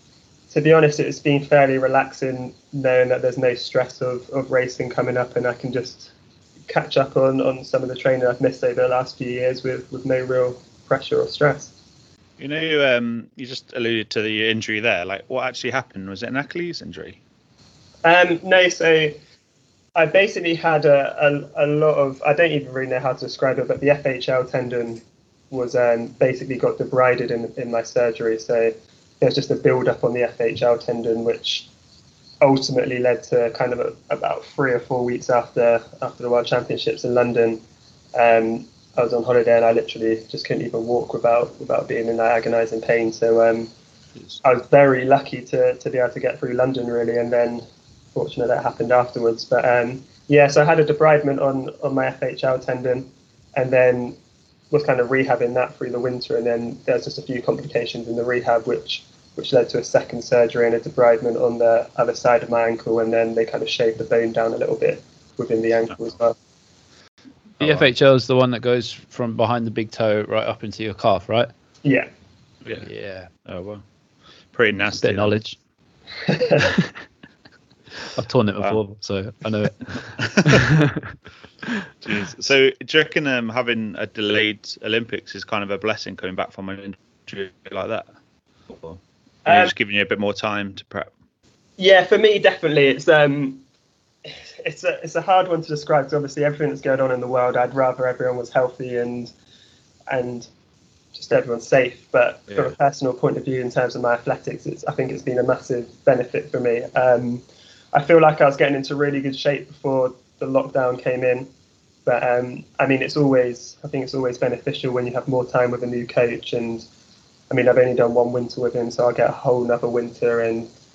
to be honest, it's been fairly relaxing knowing that there's no stress of, of racing coming up and I can just catch up on, on some of the training I've missed over the last few years with, with no real pressure or stress. You know, um, you just alluded to the injury there. Like, what actually happened? Was it an Achilles injury? Um, no, so I basically had a, a, a lot of, I don't even really know how to describe it, but the FHL tendon was um, basically got debrided in, in my surgery. So there's just a build up on the FHL tendon, which ultimately led to kind of a, about three or four weeks after after the World Championships in London. Um, I was on holiday and I literally just couldn't even walk without without being in that agonising pain. So um, I was very lucky to, to be able to get through London really, and then fortunately that happened afterwards. But um, yeah, so I had a debridement on on my FHL tendon, and then was kind of rehabbing that through the winter, and then there's just a few complications in the rehab, which which led to a second surgery and a debridement on the other side of my ankle, and then they kind of shaved the bone down a little bit within the ankle as well. The FHL is the one that goes from behind the big toe right up into your calf, right? Yeah. Yeah. Yeah. Oh well, pretty Bit nasty. of knowledge. I've torn it Wow. before, so I know it. Jeez. So, do you reckon um, having a delayed Olympics is kind of a blessing coming back from an injury like that? Or Um, just giving you a bit more time to prep? Yeah, for me, definitely. It's um, it's a it's a hard one to describe because obviously everything that's going on in the world, I'd rather everyone was healthy and and just everyone safe. But from a personal point of view, in terms of my athletics, it's I think it's been a massive benefit for me. Um, I feel like I was getting into really good shape before the lockdown came in. But um, I mean, it's always I think it's always beneficial when you have more time with a new coach and I mean, I've only done one winter with him, so I'll get a whole another winter and